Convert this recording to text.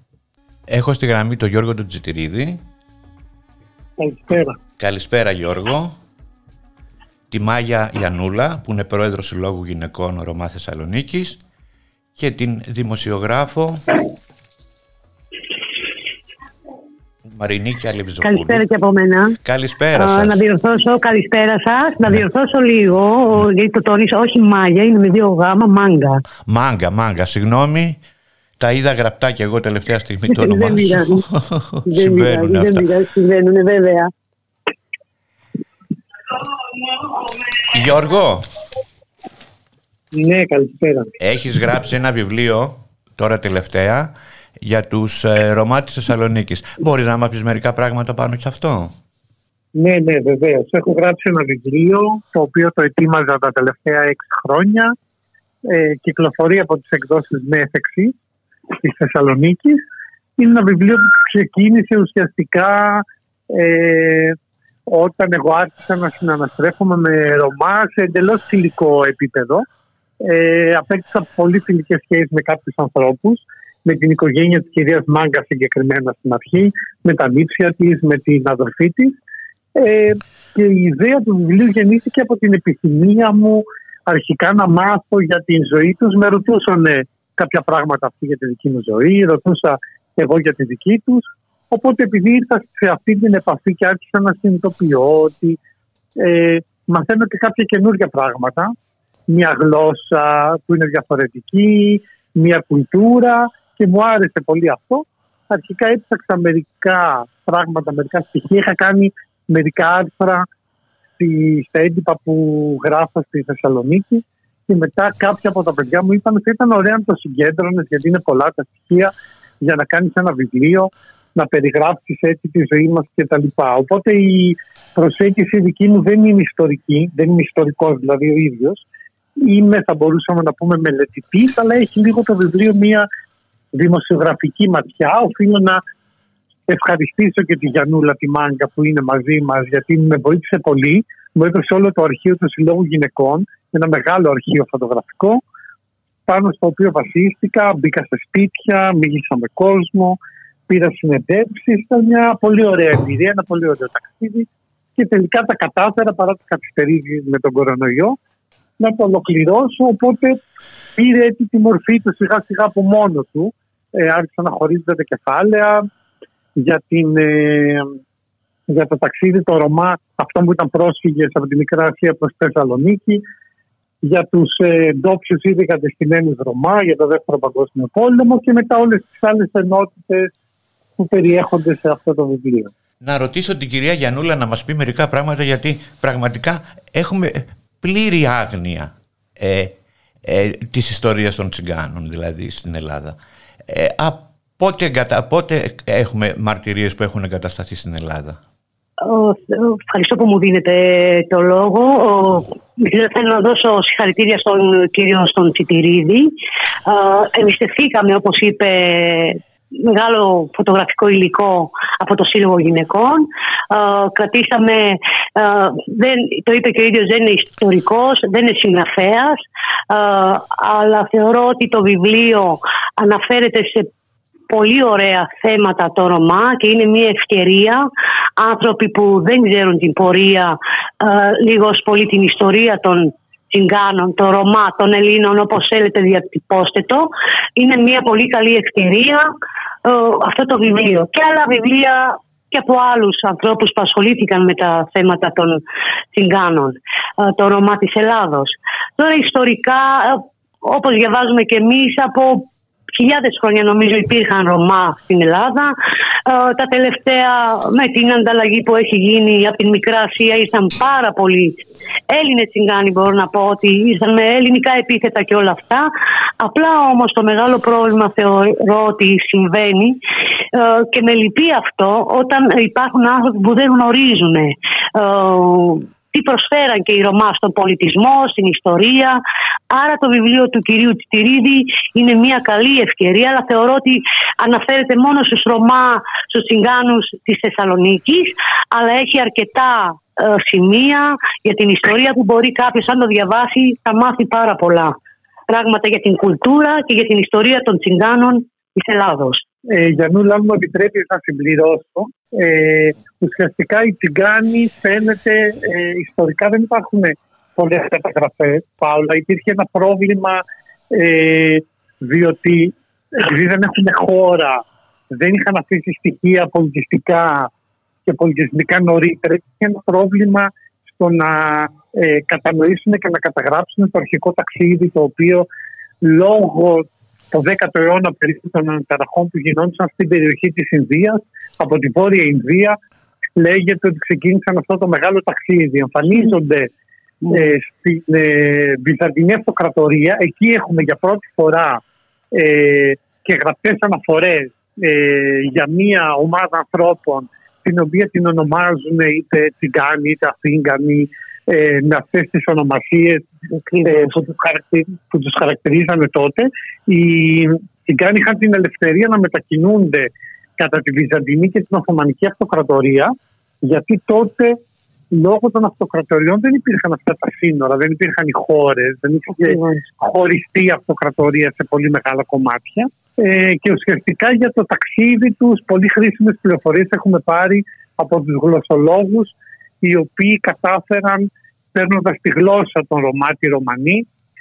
Έχω στη γραμμή τον Γιώργο του Τζιτηρίδη. Καλησπέρα. Καλησπέρα Γιώργο. Τη Μάγια Ιανούλα που είναι πρόεδρος Συλλόγου Γυναικών Ρωμά Θεσσαλονίκης και την δημοσιογράφο Μαρινίκη Αλευζοπούλου. Καλησπέρα και από μένα. Καλησπέρα σας. να διορθώσω, καλησπέρα σας. Να ναι. διορθώσω λίγο, γιατί το τόνισα, όχι μάγια, είναι με δύο γάμα, μάγκα. Μάγκα, μάγκα, συγγνώμη. Τα είδα γραπτά και εγώ τελευταία στιγμή το όνομά σου. Δεν πειράζει, δεν πειράζει, συμβαίνουν βέβαια. Γιώργο. Ναι, καλησπέρα. Έχεις γράψει ένα βιβλίο τώρα τελευταία για τους ε, Ρωμά της Θεσσαλονίκης. Μπορείς να μας πεις μερικά πράγματα πάνω σε αυτό; Ναι, ναι, βεβαίως. Έχω γράψει ένα βιβλίο το οποίο το ετοίμαζα τα τελευταία έξι χρόνια. Ε, κυκλοφορεί από τις εκδόσεις Μέθεξη της Θεσσαλονίκη. Είναι ένα βιβλίο που ξεκίνησε ουσιαστικά ε, όταν εγώ άρχισα να συναναστρέφομαι με Ρωμά σε εντελώς φιλικό επίπεδο. Ε, απέκτησα πολύ φιλικές σχέσεις με κάποιους ανθρώπους με την οικογένεια της κυρίας Μάγκα συγκεκριμένα στην αρχή, με τα νύψια της, με την αδερφή της. Ε, και η ιδέα του βιβλίου γεννήθηκε από την επιθυμία μου αρχικά να μάθω για την ζωή τους. Με ρωτούσαν κάποια πράγματα αυτή για τη δική μου ζωή, ρωτούσα εγώ για τη δική τους. Οπότε επειδή ήρθα σε αυτή την επαφή και άρχισα να συνειδητοποιώ ότι ε, μαθαίνω και κάποια καινούργια πράγματα, μια γλώσσα που είναι διαφορετική, μια κουλτούρα και μου άρεσε πολύ αυτό. Αρχικά έψαξα μερικά πράγματα, μερικά στοιχεία. Είχα κάνει μερικά άρθρα στα έντυπα που γράφω στη Θεσσαλονίκη και μετά κάποια από τα παιδιά μου είπαν ότι ήταν ωραία να το συγκέντρωνες γιατί είναι πολλά τα στοιχεία για να κάνεις ένα βιβλίο, να περιγράψεις έτσι τη ζωή μας κτλ. Οπότε η προσέγγιση δική μου δεν είναι ιστορική, δεν είμαι ιστορικός δηλαδή ο ίδιος. Είμαι, θα μπορούσαμε να πούμε, μελετητής, αλλά έχει λίγο το βιβλίο μία δημοσιογραφική ματιά. Οφείλω να ευχαριστήσω και τη Γιανούλα τη Μάγκα που είναι μαζί μας, γιατί με βοήθησε πολύ. Μου έδωσε όλο το αρχείο του Συλλόγου Γυναικών, ένα μεγάλο αρχείο φωτογραφικό, πάνω στο οποίο βασίστηκα. Μπήκα σε σπίτια, μίλησα με κόσμο, πήρα συνεντεύξεις. Ήταν μια πολύ ωραία εμπειρία, ένα πολύ ωραίο ταξίδι. Και τελικά τα κατάφερα παρά τις καθυστερήσεις με τον κορονοϊό να το ολοκληρώσω. Οπότε πήρε έτσι τη μορφή του σιγά σιγά από μόνο του. Ε, άρχισαν να χωρίζονται τα κεφάλαια για, την, ε, για το ταξίδι το Ρωμά, αυτό που ήταν πρόσφυγες από τη Μικρά Ασία προς Θεσσαλονίκη, για τους ε, ντόπιους ήδη κατεστημένους Ρωμά, για το Δεύτερο Παγκόσμιο Πόλεμο και μετά όλες τις άλλες ενότητες που περιέχονται σε αυτό το βιβλίο. Να ρωτήσω την κυρία Γιανούλα να μας πει μερικά πράγματα γιατί πραγματικά έχουμε πλήρη άγνοια ε, ε, της ιστορίας των τσιγκάνων δηλαδή στην Ελλάδα. Ε, πότε, πότε έχουμε μαρτυρίες που έχουν εγκατασταθεί στην Ελλάδα. Ευχαριστώ που μου δίνετε το λόγο. Θέλω να δώσω συγχαρητήρια στον κύριο στον Τσιτηρίδη. Εμπιστευθήκαμε, όπως είπε, μεγάλο φωτογραφικό υλικό από το Σύλλογο Γυναικών. κρατήσαμε, δεν, το είπε και ο ίδιος, δεν είναι ιστορικός, δεν είναι συγγραφέας, αλλά θεωρώ ότι το βιβλίο αναφέρεται σε πολύ ωραία θέματα το Ρωμά και είναι μια ευκαιρία άνθρωποι που δεν ξέρουν την πορεία, λίγο πολύ την ιστορία των Τσιγκάνων, των Ρωμά, των Ελλήνων, όπως θέλετε διατυπώστε το. Είναι μια πολύ καλή ευκαιρία ε, αυτό το βιβλίο. Και άλλα βιβλία και από άλλους ανθρώπους που ασχολήθηκαν με τα θέματα των Τσιγκάνων, ε, το Ρωμά της Ελλάδος. Τώρα ιστορικά, ε, όπως διαβάζουμε και εμείς, από χιλιάδες χρόνια νομίζω υπήρχαν Ρωμά στην Ελλάδα. Ε, τα τελευταία με την ανταλλαγή που έχει γίνει από την Μικρά Ασία ήρθαν πάρα πολλοί Έλληνες τσιγκάνοι μπορώ να πω ότι ήρθαν με ελληνικά επίθετα και όλα αυτά. Απλά όμως το μεγάλο πρόβλημα θεωρώ ότι συμβαίνει ε, και με λυπεί αυτό όταν υπάρχουν άνθρωποι που δεν γνωρίζουν ε, τι προσφέραν και οι Ρωμά στον πολιτισμό, στην ιστορία. Άρα το βιβλίο του κυρίου Τιτηρίδη είναι μια καλή ευκαιρία, αλλά θεωρώ ότι αναφέρεται μόνο στους Ρωμά, στους Τσιγκάνους της Θεσσαλονίκης, αλλά έχει αρκετά ε, σημεία για την ιστορία που μπορεί κάποιος αν το διαβάσει θα μάθει πάρα πολλά πράγματα για την κουλτούρα και για την ιστορία των Τσιγκάνων της Ελλάδος. Ε, Γιαννούλα, αν μου επιτρέπεις να συμπληρώσω, ε, ουσιαστικά οι τσιγκάνοι φαίνεται ε, ιστορικά δεν υπάρχουν πολλές καταγραφές. Πάολα, υπήρχε ένα πρόβλημα ε, διότι επειδή δεν έχουν χώρα, δεν είχαν αφήσει στοιχεία πολιτιστικά και πολιτισμικά νωρίτερα, υπήρχε ένα πρόβλημα στο να ε, κατανοήσουν και να καταγράψουν το αρχικό ταξίδι το οποίο λόγω το 10ο αιώνα περίπου των αναταραχών που γινόντουσαν στην περιοχή της Ινδίας από την Βόρεια Ινδία λέγεται ότι ξεκίνησαν αυτό το μεγάλο ταξίδι. Εμφανίζονται ε, στην ε, Βυζαντινή Αυτοκρατορία. Εκεί έχουμε για πρώτη φορά ε, και γραπτές αναφορές ε, για μια ομάδα ανθρώπων την οποία την ονομάζουν είτε Τσιγκάνοι είτε Αθήγκανοι ε, με αυτές τις ονομασίες ε, που, τους που τους χαρακτηρίζανε τότε. Οι Τσιγκάνοι είχαν την ελευθερία να μετακινούνται κατά τη Βυζαντινή και την Οθωμανική Αυτοκρατορία γιατί τότε λόγω των αυτοκρατοριών δεν υπήρχαν αυτά τα σύνορα, δεν υπήρχαν οι χώρες, δεν υπήρχε χωριστή αυτοκρατορία σε πολύ μεγάλα κομμάτια. Ε, και ουσιαστικά για το ταξίδι τους πολύ χρήσιμες πληροφορίες έχουμε πάρει από τους γλωσσολόγους, οι οποίοι κατάφεραν παίρνοντας τη γλώσσα των Ρωμά, τη Ρωμανή,